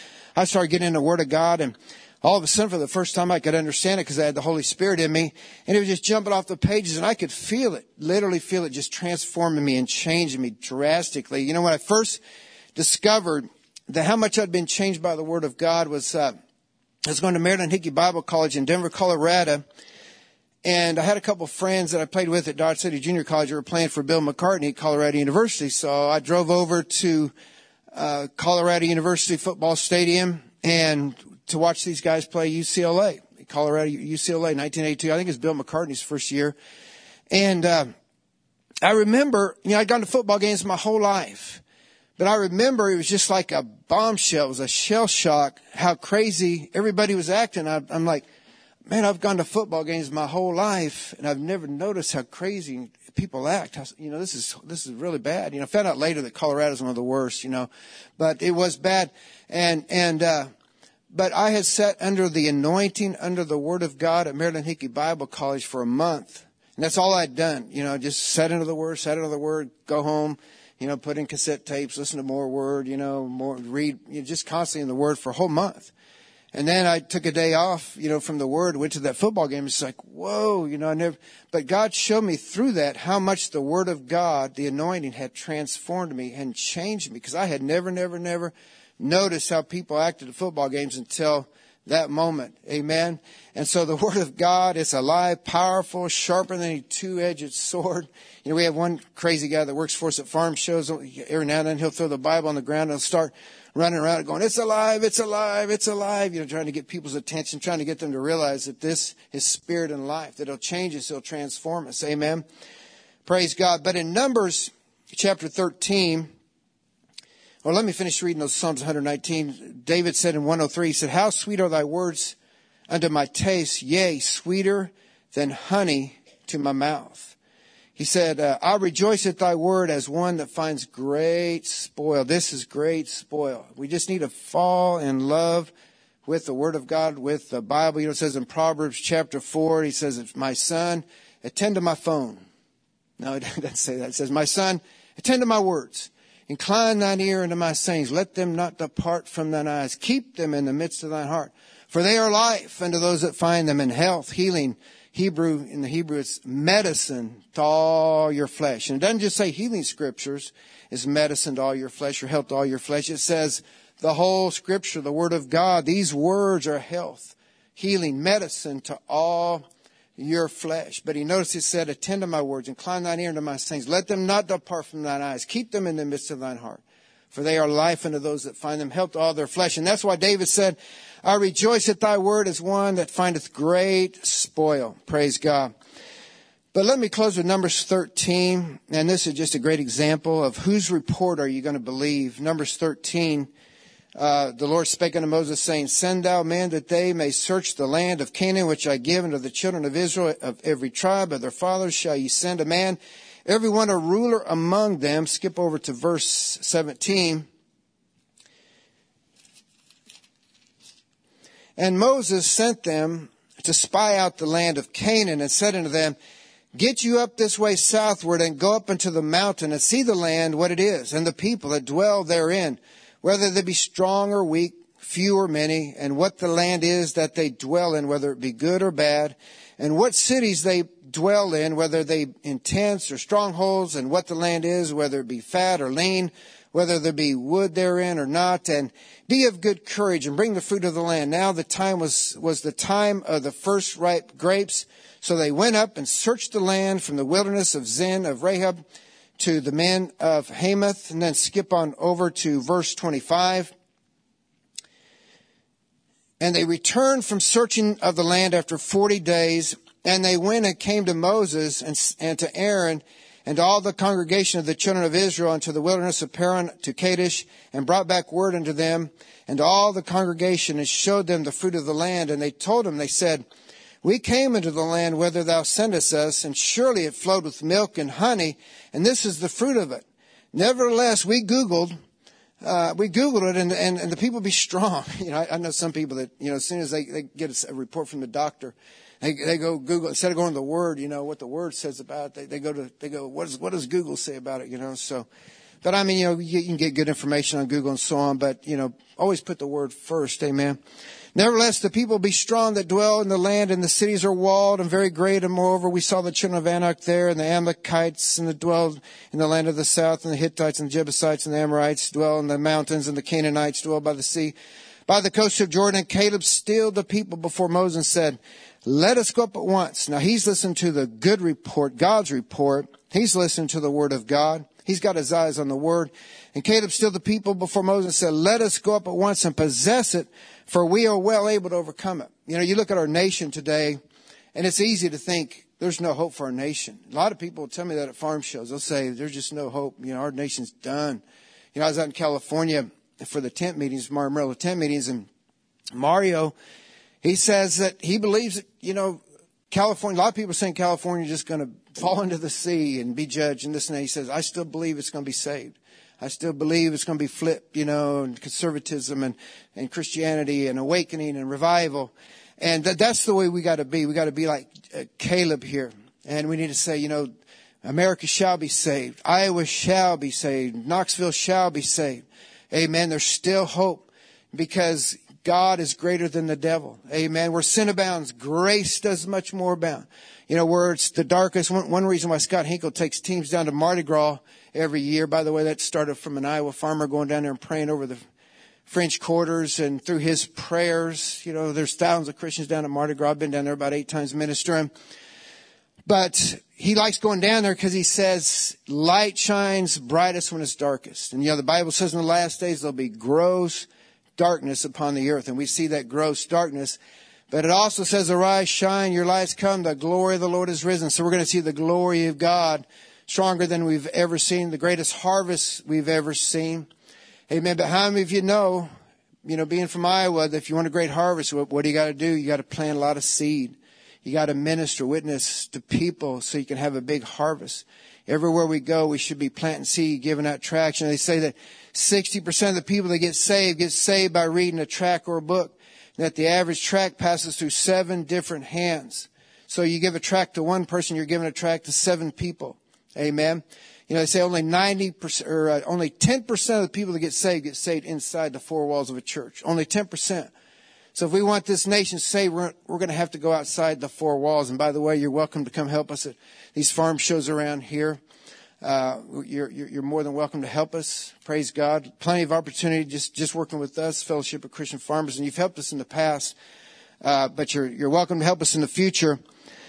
I started getting in the Word of God and all of a sudden for the first time I could understand it because I had the Holy Spirit in me and it was just jumping off the pages and I could feel it, literally feel it just transforming me and changing me drastically. You know, when I first discovered that how much I'd been changed by the Word of God was, uh, I was going to Marilyn Hickey Bible College in Denver, Colorado. And I had a couple of friends that I played with at Dodge City Junior College who were playing for Bill McCartney at Colorado University. So I drove over to uh, Colorado University football stadium and to watch these guys play UCLA, Colorado UCLA, 1982. I think it's Bill McCartney's first year. And uh, I remember, you know, I'd gone to football games my whole life. But I remember it was just like a bombshell. It was a shell shock how crazy everybody was acting. I, I'm like, man, I've gone to football games my whole life and I've never noticed how crazy people act. You know, this is, this is really bad. You know, I found out later that Colorado's one of the worst, you know, but it was bad. And, and, uh, but I had sat under the anointing, under the Word of God at Marilyn Hickey Bible College for a month. And that's all I'd done. You know, just sat under the Word, sat under the Word, go home, you know, put in cassette tapes, listen to more Word, you know, more, read, you know, just constantly in the Word for a whole month. And then I took a day off, you know, from the Word, went to that football game. It's like, whoa, you know, I never, but God showed me through that how much the Word of God, the anointing had transformed me and changed me because I had never, never, never notice how people acted at football games until that moment. Amen. And so the word of God is alive, powerful, sharper than a two-edged sword. You know, we have one crazy guy that works for us at farm shows. Every now and then he'll throw the Bible on the ground and start running around going, it's alive, it's alive, it's alive. You know, trying to get people's attention, trying to get them to realize that this is spirit and life, that it'll change us, it'll transform us. Amen. Praise God. But in Numbers chapter 13, well, let me finish reading those Psalms 119. David said in 103, he said, How sweet are thy words unto my taste, yea, sweeter than honey to my mouth. He said, uh, I rejoice at thy word as one that finds great spoil. This is great spoil. We just need to fall in love with the word of God, with the Bible. You know, it says in Proverbs chapter four, he says, my son, attend to my phone. No, it doesn't say that. It says, my son, attend to my words. Incline thine ear unto my sayings. Let them not depart from thine eyes. Keep them in the midst of thine heart. For they are life unto those that find them in health, healing, Hebrew, in the Hebrew, it's medicine to all your flesh. And it doesn't just say healing scriptures is medicine to all your flesh or health to all your flesh. It says the whole scripture, the word of God. These words are health, healing, medicine to all your flesh. But he noticed he said, attend to my words, incline thine ear unto my sayings. Let them not depart from thine eyes. Keep them in the midst of thine heart. For they are life unto those that find them, help to all their flesh. And that's why David said, I rejoice at thy word as one that findeth great spoil. Praise God. But let me close with Numbers 13. And this is just a great example of whose report are you going to believe. Numbers 13. Uh, the Lord spake unto Moses, saying, Send thou men that they may search the land of Canaan, which I give unto the children of Israel. Of every tribe of their fathers shall ye send a man, every one a ruler among them. Skip over to verse 17. And Moses sent them to spy out the land of Canaan and said unto them, Get you up this way southward and go up into the mountain and see the land what it is, and the people that dwell therein, whether they be strong or weak, few or many, and what the land is that they dwell in, whether it be good or bad, and what cities they dwell in, whether they in tents or strongholds, and what the land is, whether it be fat or lean, whether there be wood therein or not, and be of good courage and bring the fruit of the land. Now the time was, was the time of the first ripe grapes. So they went up and searched the land from the wilderness of Zin of Rehob to the men of Hamath, and then skip on over to verse 25. And they returned from searching of the land after 40 days, and they went and came to Moses and, and to Aaron and all the congregation of the children of Israel unto the wilderness of Paran to Kadesh, and brought back word unto them, and all the congregation, and showed them the fruit of the land. And they told him, they said, We came into the land whither thou sendest us, and surely it flowed with milk and honey, and this is the fruit of it. Nevertheless, we Googled, uh, we Googled it, and, and, and the people be strong. You know, I, I know some people that, you know, as soon as they, they get a, report from the doctor, they, they go Google instead of going to the Word, you know what the Word says about it. They, they go to they go what does what does Google say about it? You know, so. But I mean, you know, you can get good information on Google and so on. But you know, always put the Word first. Amen. Nevertheless, the people be strong that dwell in the land, and the cities are walled and very great. And moreover, we saw the children of Anak there, and the Amalekites, and the dwelled in the land of the south, and the Hittites, and the Jebusites, and the Amorites dwell in the mountains, and the Canaanites dwell by the sea, by the coast of Jordan. And Caleb stilled the people before Moses and said, let us go up at once. Now he's listened to the good report, God's report. He's listened to the word of God. He's got his eyes on the word. And Caleb still the people before Moses said, let us go up at once and possess it, for we are well able to overcome it. You know, you look at our nation today, and it's easy to think there's no hope for our nation. A lot of people tell me that at farm shows. They'll say there's just no hope. You know, our nation's done. You know, I was out in California for the tent meetings, Mario Murillo tent meetings, and Mario, he says that he believes that, you know, California, a lot of people are saying California is just going to fall into the sea and be judged and this and that. He says, I still believe it's going to be saved. I still believe it's going to be flipped, you know, and conservatism and, and Christianity and awakening and revival. And that, that's the way we got to be. We got to be like uh, Caleb here. And we need to say, you know, America shall be saved. Iowa shall be saved. Knoxville shall be saved. Amen. There's still hope because God is greater than the devil. Amen. Where sin abounds, grace does much more abound. You know, where it's the darkest, one, one reason why Scott Hinkle takes teams down to Mardi Gras every year, by the way, that started from an Iowa farmer going down there and praying over the French quarters and through his prayers, you know, there's thousands of Christians down at Mardi Gras. I've been down there about eight times ministering. But he likes going down there because he says light shines brightest when it's darkest. And you know, the Bible says in the last days there'll be gross darkness upon the earth. And we see that gross darkness. But it also says, arise, shine, your lights come, the glory of the Lord is risen. So we're going to see the glory of God stronger than we've ever seen, the greatest harvest we've ever seen. Amen. But how many of you know, you know, being from Iowa, that if you want a great harvest, what, what do you got to do? You got to plant a lot of seed. You got to minister, witness to people so you can have a big harvest. Everywhere we go, we should be planting seed, giving out traction. They say that 60% of the people that get saved get saved by reading a track or a book. And that the average track passes through seven different hands. So you give a track to one person, you're giving a track to seven people. Amen. You know, they say only 90% or uh, only 10% of the people that get saved get saved inside the four walls of a church. Only 10%. So if we want this nation saved, we're, we're going to have to go outside the four walls. And by the way, you're welcome to come help us at these farm shows around here. Uh, you're, you're, more than welcome to help us. Praise God. Plenty of opportunity just, just working with us, Fellowship of Christian Farmers, and you've helped us in the past. Uh, but you're, you're welcome to help us in the future.